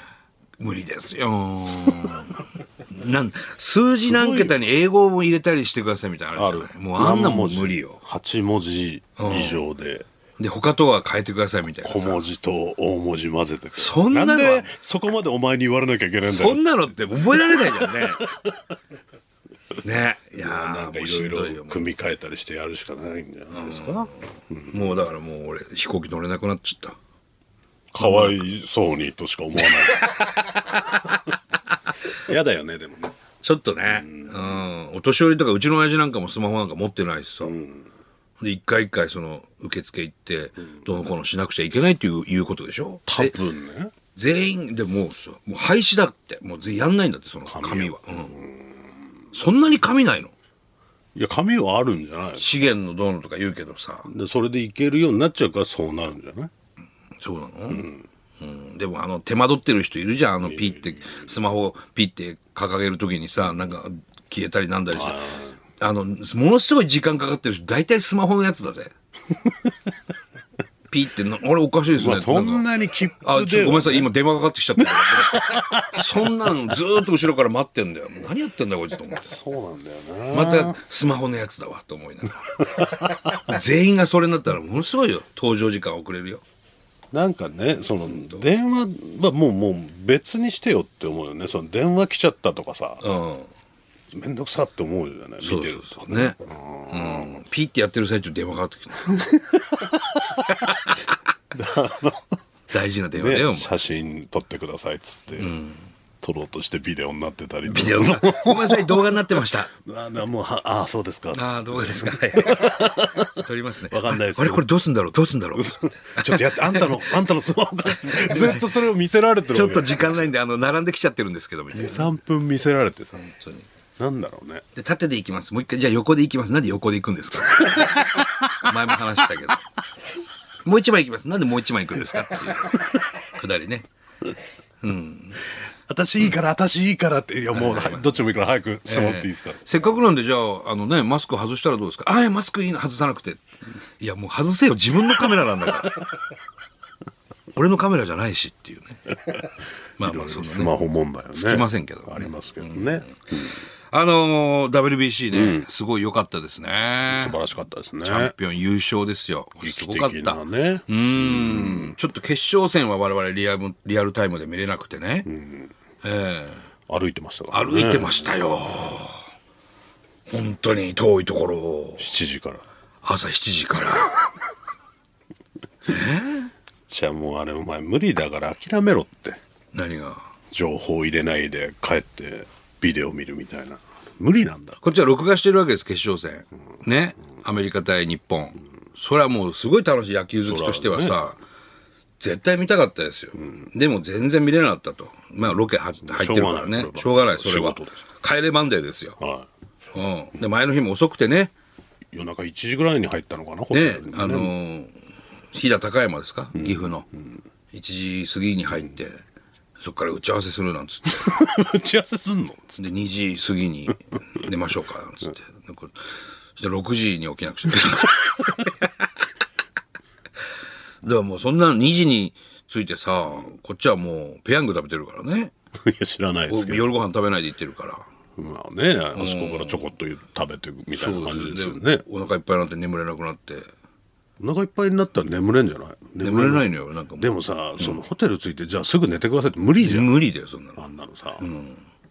うん、無理ですよなん数字何桁に英語も入れたりしてくださいみたいなあるもうあんなもん無理よ8文字以上で、うんで、他とは変えてくださいみたいな。小文字と大文字混ぜて。そんなのでそこまでお前に言われなきゃいけないんだよ。そんなのって覚えられないじゃんね。ね。いやなんかいろいろ組み替えたりしてやるしかないんじゃないですか。。もうだからもう俺飛行機乗れなくなっちゃったか わいそうにとしか思わない。やだよね、でもね。ちょっとね、うん、お年寄りとかうちの親父なんかもスマホなんか持ってないしさ、で一回一回その受付行ってどのこのしなくちゃいけないといういうことでしょ多分ね全員でもうさもう廃止だってもうやんないんだってその紙は、うん、そんなに紙ないのいや紙はあるんじゃない資源のどうのとか言うけどさでそれでいけるようになっちゃうからそうなるんじゃないそうなの、うんうん、でもあの手間取ってる人いるじゃんあのピッてスマホピッて掲げる時にさなんか消えたりなんだりしてあのものすごい時間かかってる人大体スマホのやつだ ぜピーってな、あれおかしいですね。そんなに切符あ、ちょっとごめんなさい、今電話かかってきちゃった。そんなのずっと後ろから待ってんだよ。何やってんだこいつと思って。そうなんだよな。またスマホのやつだわと思いなが ら。全員がそれになったらものすごいよ。登場時間遅れるよ。なんかね、その電話はもうもう別にしてよって思うよね。その電話来ちゃったとかさ。うん。めんどくさって思うじゃない見てるとね、うん、うん、ピーってやってる最中電話かかってきた大事な電話だよ、写真撮ってくださいっつって、うん、撮ろうとしてビデオになってたりビデオごめんなさい動画になってましたあもうあそうですかあ動画ですか撮りますねわかんないですあれこれどうすんだろうどうすんだろうちょっとやってあん たのあんたのスマホがずっとそれを見せられてるちょっと時間ないんであの並んできちゃってるんですけどみたいな23分見せられてさ本当になんだろうね。で、縦で行きます。もう一回、じゃあ横で行きます。なんで横で行くんですか 前も話したけど。もう一枚行きます。なんでもう一枚行くんですかっていう。くだりね。うん。私いいから、私いいからって、いやもう、どっちもいいから早くしてもらっていいですか、えー、せっかくなんで、じゃあ、あのね、マスク外したらどうですかああ、マスクいいの外さなくて。いや、もう外せよ。自分のカメラなんだから。 俺のカメラじゃないしって いうね。まあまあその、ね、スマホ問題はね。つきませんけど、ね、ありますけどね。うん、あのー、WBC ね、うん、すごい良かったですね。素晴らしかったですね。チャンピオン優勝ですよ。すごかった。ね、うん。ちょっと決勝戦は我々リアルリアルタイムで見れなくてね。うん、えー、歩いてましたから、ね、歩いてましたよ。本当に遠いところを。 7時から。朝7時から。えーじゃあもうあれお前無理だから諦めろって何が情報入れないで帰ってビデオ見るみたいな無理なんだこっちは録画してるわけです決勝戦、うん、ね、うん、アメリカ対日本、うん、それはもうすごい楽しい野球好きとしてはさ、ね、絶対見たかったですよ、でも全然見れなかったとまあロケは入ってるからねしょうがないそれは帰れマンデーですよ、はい、うん、で前の日も遅くてね夜中1時ぐらいに入ったのかなねねあのー飛騨高山ですか、うん、岐阜の、うん、1時過ぎに入って、うん、そっから打ち合わせするなんつって 打ち合わせすんの つって2時過ぎに寝ましょうかなんつってそして6時に起きなくちゃいけなくてだからもうそんな2時に着いてさこっちはもうペヤング食べてるからねいや知らないですけど夜ご飯食べないで行ってるからまあねあそこからちょこっと食べてみたいな感じですよねお腹いっぱいになって眠れなくなってお腹いっぱいになったら眠れんじゃない眠れないのよなんかでもさ、そのホテル着いてじゃあすぐ寝てくださいって無理じゃん無理だよそんなのあんなのさ、うん、